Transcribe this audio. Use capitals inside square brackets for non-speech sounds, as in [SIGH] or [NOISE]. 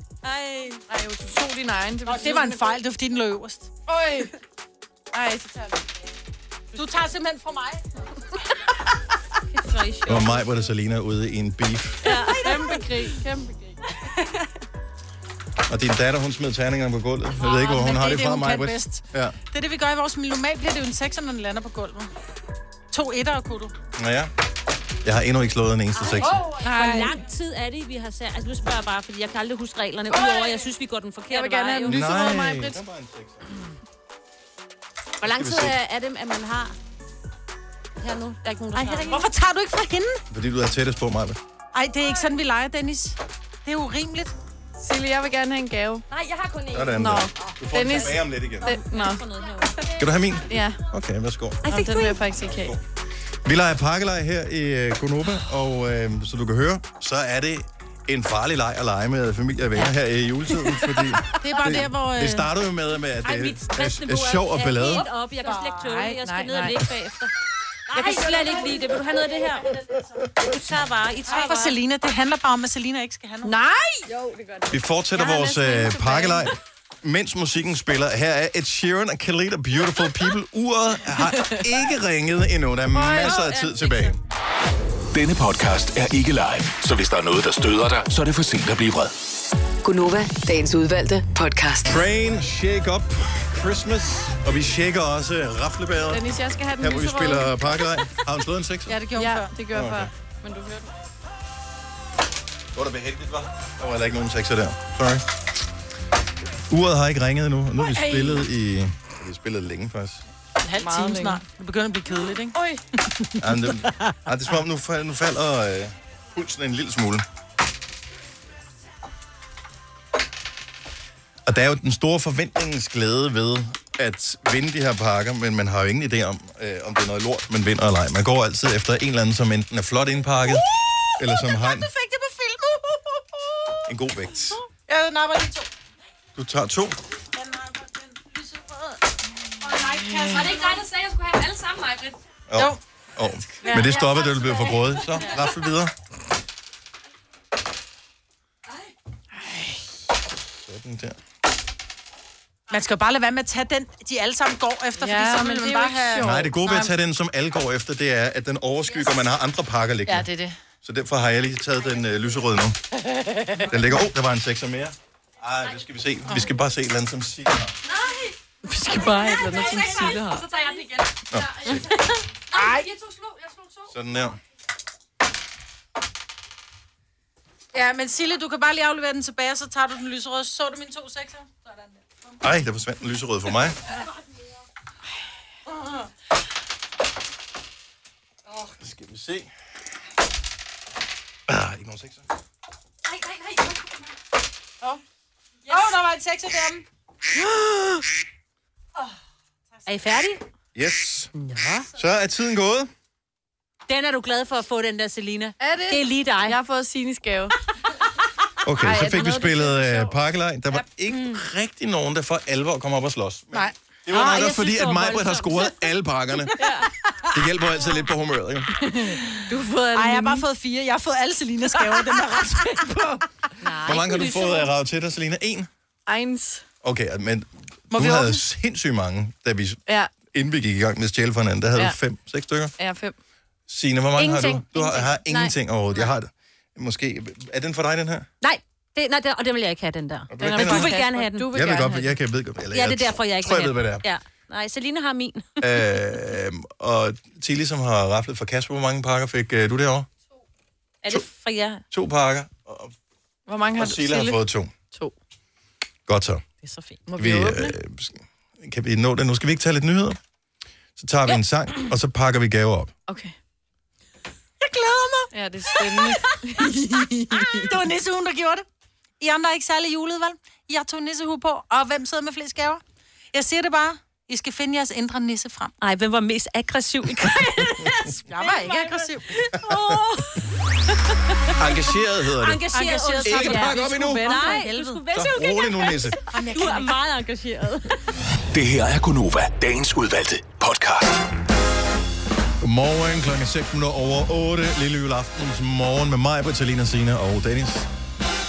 Ej. Ej, jo, du tog din egen. Nå, det var en fejl. Det var fordi, den lå øverst. Øj. Ej, så tager vi. Du tager simpelthen fra mig. Det var mig, hvor det Selina ude i en beef. Ja, kæmpe krig. Kæmpe krig. Og din datter, hun smed terningerne på gulvet. Jeg ved ikke, hvor men hun har det det er det, fra, hun mig. kan bedst. Ja. Det er det, vi gør i vores miljø. Normalt bliver det jo en sekser, når den lander på gulvet. To etter, kunne du. Nå ja. Jeg har endnu ikke slået en eneste sex. Hvor lang tid er det, vi har sat? Altså, nu spørger jeg bare, fordi jeg kan aldrig huske reglerne, udover at jeg synes, vi går den forkerte Jeg vil gerne vej. have jo. den lyserøde, Maja Britt. Hvor lang Skal tid vi se. er, er det, at man har... Her nu, der er ikke nogen, der Ej, Hvorfor tager du ikke fra hende? Fordi du er tættest på mig. Ej, det er ikke sådan, vi leger, Dennis. Det er urimeligt. Silje, jeg vil gerne have en gave. Nej, jeg har kun én. Sådan Nå. der. Du får den Dennis. tilbage om lidt igen. Den, nå. Skal du have min? Ja. Okay, værsgo. Nå, den vil jeg faktisk ikke have. Vi leger pakkelej her i øh, Konoba, og øh, så du kan høre, så er det en farlig leg at lege med familie og venner her i [LAUGHS] juletiden, fordi Det er bare der, hvor... øh, det starter jo med, med at det Ej, mit er, er, stressniveau er sjov og ballade. helt op. Jeg kan slet ikke tåle det. Jeg skal Nej, ned og nej. ligge bagefter. Jeg kan slet ikke lide det. Vil du have noget af det her? Du tager bare. I tager Tak for bare. Selina. Det handler bare om, at Selina ikke skal have noget. Nej! Jo, det gør det. Vi fortsætter Jeg har vores næsten ingen øh, tilbage. pakkelej, mens musikken spiller. Her er Ed Sheeran og Khalid og Beautiful People. Uret har ikke ringet endnu. Der er masser af tid tilbage. Denne podcast er ikke live, så hvis der er noget, der støder dig, så er det for sent at blive vred. Gunova, dagens udvalgte podcast. Train, shake up, Christmas. Og vi shaker også raflebader. Dennis, jeg skal have den Her hvor vi lyserøde. spiller pakkelej. Har hun slået en sekser? Ja, det gjorde ja, før. det gjorde Nå, okay. okay. før. Men du hørte Det var da behageligt, var. Der var heller ikke nogen sekser der. Sorry. Uret har ikke ringet endnu, og nu har vi Ej. spillet i... Vi har spillet længe faktisk. En halv Meget time længe. snart. Det begynder at blive kedeligt, ikke? [LAUGHS] Oj. Ej, men det, ej, det er som om, nu, fal- nu falder øh, pulsen en lille smule. Og der er jo den store forventningens glæde ved at vinde de her pakker, men man har jo ingen idé om, øh, om det er noget lort, man vinder eller ej. Man går altid efter en eller anden, som enten er flot indpakket, uh, eller som har en, Du fik det på film. [LAUGHS] en god vægt. Ja, den arbejder de to. Du tager to. Var det ikke dig, der sagde, at jeg skulle have dem alle sammen, Majbrit? Jo. jo. Men det stoppede, da du blev for grådig. Så, raffel videre. Sådan der. Man skal jo bare lade være med at tage den, de alle sammen går efter, Ja, fordi så men vil det man er jo bare ikke have... sjovt. Nej, det gode ved at Nej. tage den, som alle går efter, det er, at den overskygger, man har andre pakker liggende. Ja, det er det. Så derfor har jeg lige taget den øh, lyserøde nu. Den ligger... Åh, oh, der var en sekser mere. Ej, det skal vi se. Vi skal bare se et eller andet, som siger. Vi skal bare have et eller andet, som Sille har. Så tager jeg den igen. Nå, Nej, jeg tog slå. Jeg slog to. sådan der. Ja, men Sille, du kan bare lige aflevere den tilbage, og så tager du den lyserøde. Så du mine to sekser? Sådan der. Ej, der forsvandt den lyserøde for mig. Så skal vi se. Ah, ikke nogen sekser. Nej, nej, nej. Åh, oh, der var en sekser derhjemme. Er I færdige? Yes. Så er tiden gået. Den er du glad for at få, den der Selina. Er det? Det er lige dig. Jeg har fået Sines gave. Okay, Ej, er så der fik vi noget, du spillet øh, pakkelej. Der var ikke rigtig nogen, der for alvor kom op og slås. Ah, Nej. Det var jeg netop synes, fordi, det at var Majbrit har voldsomt. scoret alle [LAUGHS] pakkerne. Det hjælper jo altid lidt på humøret, ikke? Du har fået alle Ej, jeg har mine. bare fået fire. Jeg har fået alle Selinas gaver, den er ret spændt på. Hvor mange har du fået af Rav til dig, Selina? En? Eins. Okay, men Må Må du vi havde åbne? sindssygt mange, da vi, Ja, inden vi gik i gang med at stjæle fra hinanden. Der havde Ja. ja. du fem, seks stykker. er fem. Signe, hvor mange har Ingenting. du? Du har, har Ingenting. ingenting overhovedet. Jeg har det. Måske, er den for dig, den her? Nej, det, nej det, og den vil jeg ikke have, den der. vil ikke Men have du vil den? gerne have den. Du jeg vil godt, jeg kan ved godt. eller Ja, jeg det er derfor, jeg ikke tror, vil jeg ved, hvad det er. Ja. Nej, Selina har min. øh, og Tilly, som har raflet for Kasper, hvor mange pakker fik øh, du derovre? Er det fra jer? To pakker, Hvor mange har og du? Silla har Sille? fået to. To. Godt så. Det er så fint. Må vi, Vi, åbne? øh, sk- kan vi nå det nu? Skal vi ikke tage lidt nyheder? Så tager vi en sang, og så pakker vi gaver op. Okay. Jeg glæder mig. Ja, det er spændende. [LAUGHS] det var nissehuen, der gjorde det. I andre er ikke særlig julet, vel? Jeg tog nissehue på, og hvem sidder med flest gaver? Jeg siger det bare. I skal finde jeres indre nisse frem. Nej, hvem var mest aggressiv i Jeg var ikke aggressiv. Engageret hedder det. Engageret. Engageret, Ikke tak, ja. pakke op Du endnu. skulle vende dig, Nej, for du helvede. skulle vende Så rolig nu, Nisse. Du er meget engageret. Det her er Gunova, dagens udvalgte podcast. Godmorgen, klokken er 6 minutter over 8. Lille juleaftens morgen med mig, Britalina Sina og Dennis.